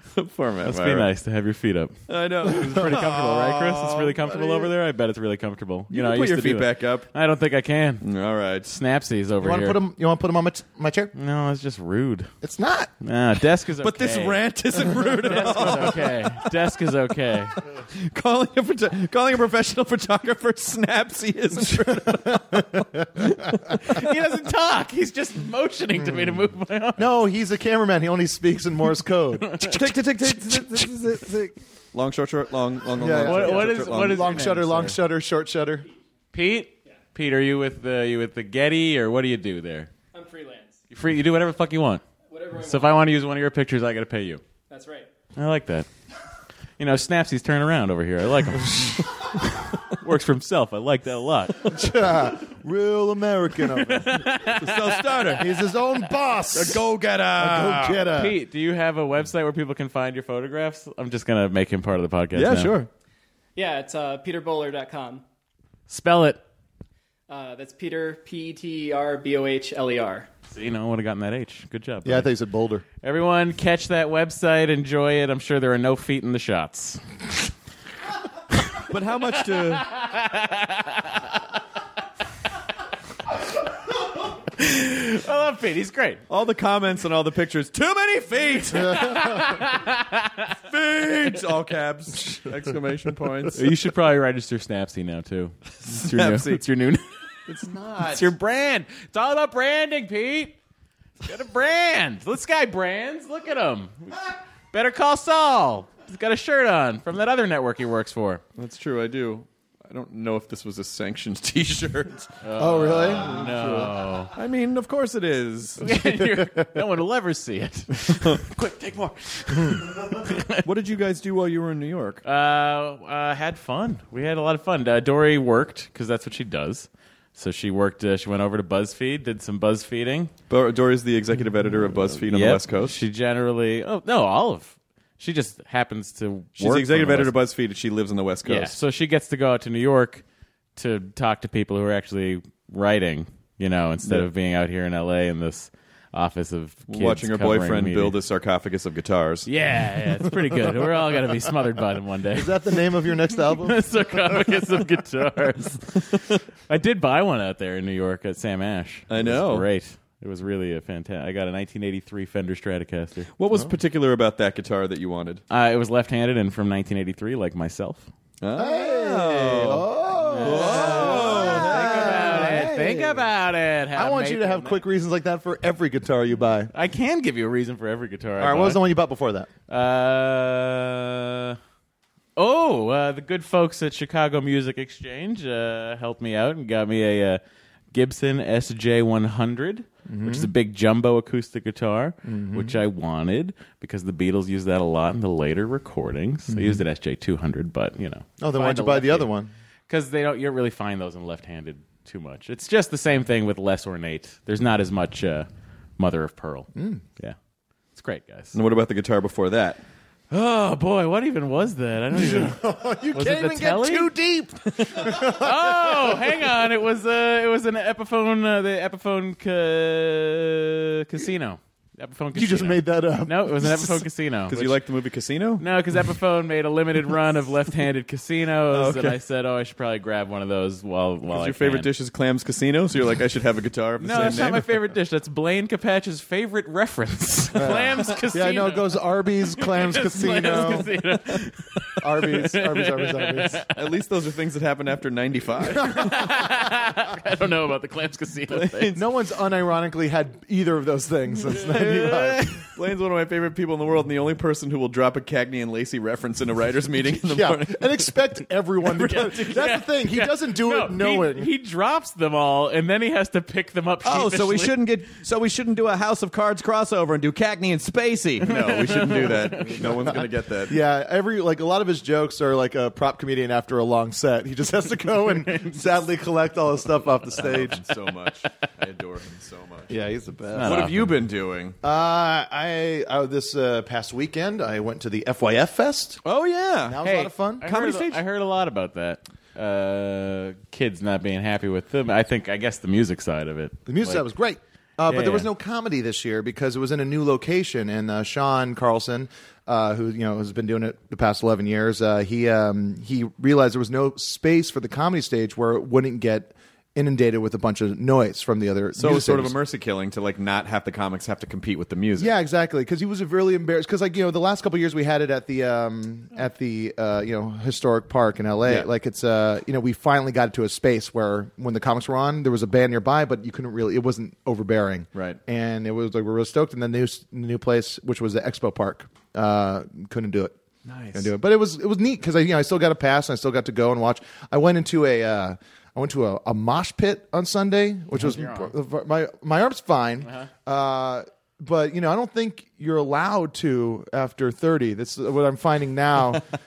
Poor man. Must be nice to have your feet up. I know. It was pretty Comfortable, right, Chris? It's really comfortable over there. I bet it's really comfortable. You, know, I put used your to do Mm, feet that. back up. I don't think I can. All right. Snapsies over You want to here. put them? You want to put them on my, t- my chair? no, it's just rude. It's not. Nah, desk is okay. But this rant isn't rude at all. Desk is okay. desk is okay. calling a photo- calling a professional photographer snapsy isn't rude. He doesn't talk. He's just motioning to me to move my arm. No, he's a cameraman. He only speaks in Morse code. tick, tick, tick, tick, tick, tick, tick, tick. Long, short, short, long, long, long, Yeah, long. yeah. short, What- short, what short, is- long. what is- long name, shutter, long sir? shutter, short shutter. Pete, Pete, are you with the you with the Getty or what do you do there? I'm freelance. You free. You do whatever the fuck you want. Whatever I So if want. I want to use one of your pictures, I got to pay you. That's right. I like that. You know, Snapsy's turn around over here. I like him. Works for himself. I like that a lot. Real American. Of him. Self-starter. He's his own boss. Go-getter. Go get her. Pete, do you have a website where people can find your photographs? I'm just gonna make him part of the podcast. Yeah, now. sure. Yeah, it's uh, peterbowler.com. Spell it. Uh, that's Peter, P E T E R B O H L E R. So, you know, I would have gotten that H. Good job. Yeah, I buddy. thought he said Boulder. Everyone, catch that website. Enjoy it. I'm sure there are no feet in the shots. But how much do? I love Pete. He's great. All the comments and all the pictures. Too many feet. feet. All caps. Exclamation points. You should probably register Snapsy now too. It's your new. Snapseed. It's your new. It's not. It's your brand. It's all about branding, Pete. Got a brand. This guy brands. Look at him. Better call Saul. He's got a shirt on from that other network he works for. That's true. I do. I don't know if this was a sanctioned T-shirt. oh, really? Uh, No, I mean, of course it is. You're- no one will ever see it. Quick, take more. what did you guys do while you were in New York? Uh, uh, had fun. We had a lot of fun. Uh, Dory worked because that's what she does. So she worked. Uh, she went over to BuzzFeed, did some BuzzFeeding. Bo- Dory's the executive editor of BuzzFeed on the Yep. West Coast. She generally. Oh no, all of. She just happens to. She's the work from executive editor West of BuzzFeed, and she lives on the West Coast. Yeah, so she gets to go out to New York to talk to people who are actually writing, you know, instead of being out here in LA in this office of kids Watching her covering boyfriend media. build a sarcophagus of guitars. Yeah, yeah, it's pretty good. We're all gonna be smothered by them one day. Is that the name of your next album? Sarcophagus of guitars. I did buy one out there in New York at Sam Ash. I It was know. great. It was really a fantastic. I got a 1983 Fender Stratocaster. What was particular about that guitar that you wanted? Uh, it was left-handed and from 1983, like myself. Oh. Think about it. I want you to have quick reasons like that for every guitar you buy. All I can give you a reason for every guitar. I right, what was bought. the one you bought before that? Uh, oh, uh, the good folks at Chicago Music Exchange uh, helped me out and got me a uh, Gibson SJ100, which is a big jumbo acoustic guitar, which I wanted because the Beatles used that a lot in the later recordings. They used an SJ200, but you know. Oh, then why would you buy the other one? Because they don't, you don't really find those in left-handed too much. It's just the same thing with less ornate. There's not as much uh, mother of pearl. Yeah, it's great, guys. And what about the guitar before that? Oh boy, what even was that? I don't even. you was can't it the even telly? Too deep. Oh, hang on. It was uh, it was an Epiphone, uh, the Epiphone ca- Casino. Epiphone. Casino. You just made that up. No, it was an Epiphone Casino. Because you like the movie Casino? No, because Epiphone made a limited run of left-handed casinos, Okay. and I said, "Oh, I should probably grab one of those while while." I Your favorite can. dish is clams casino, so you're like, I should have a guitar of the No, same that's name. not my favorite dish. That's Blaine Capatch's favorite reference. Clams Casino. Yeah, I know. It goes Arby's, Clams Casino, Clams Casino. Arby's, Arby's, Arby's, Arby's. At least those are things that happened after '95. I don't know about the Clams Casino thing. No one's unironically had either of those things since '95. Blaine's one of my favorite people in the world, and the only person who will drop a Cagney and Lacey reference in a writers' meeting in the Yeah, morning. and expect everyone to get. That's the thing. He Yeah. doesn't do No, it knowing. He, he drops them all, and then he has to pick them up. sheepishly. get. Oh, So we shouldn't do a House of Cards crossover and do Cagney and Spacey. No, we shouldn't do that. No one's gonna get that. yeah, every like a lot of his jokes are like a prop comedian after a long set. He just has to go and sadly collect all his stuff off the stage. so much. I adore him so much. Yeah, he's the best. What have you been doing? Uh, I uh, this uh, past weekend I went to the FYF Fest. oh yeah, That was a lot of fun. I Comedy heard, stage? I heard a lot about that. Uh, kids not being happy with them. I think. I guess the music side of it. The music Like, side was great. Uh, Yeah, but there was yeah. no comedy this year because it was in a new location. And uh, Sean Carlson, uh, who you know has been doing it the past eleven years, uh, he um, he realized there was no space for the comedy stage where it wouldn't get inundated with a bunch of noise from the other. So it news was sort of a stations. mercy killing to like not have the comics have to compete with the music. Yeah, exactly. Because he was really embarrassed. Because like you know, the last couple years we had it at the um, at the uh, you know historic park in L.A. Yeah. Like it's uh you know we finally got it to a space where when the comics were on there was a band nearby, but you couldn't really it wasn't overbearing. Right. And it was like we were stoked. And the new new place, which was the Expo Park, uh, couldn't do it. Nice. Couldn't do it. But it was it was neat because I you know I still got a pass and I still got to go and watch. I went into a. Uh, I went to a, a mosh pit on Sunday, which was my my arm's fine. Uh-huh. uh but you know, I don't think you're allowed to after 30. That's what I'm finding now.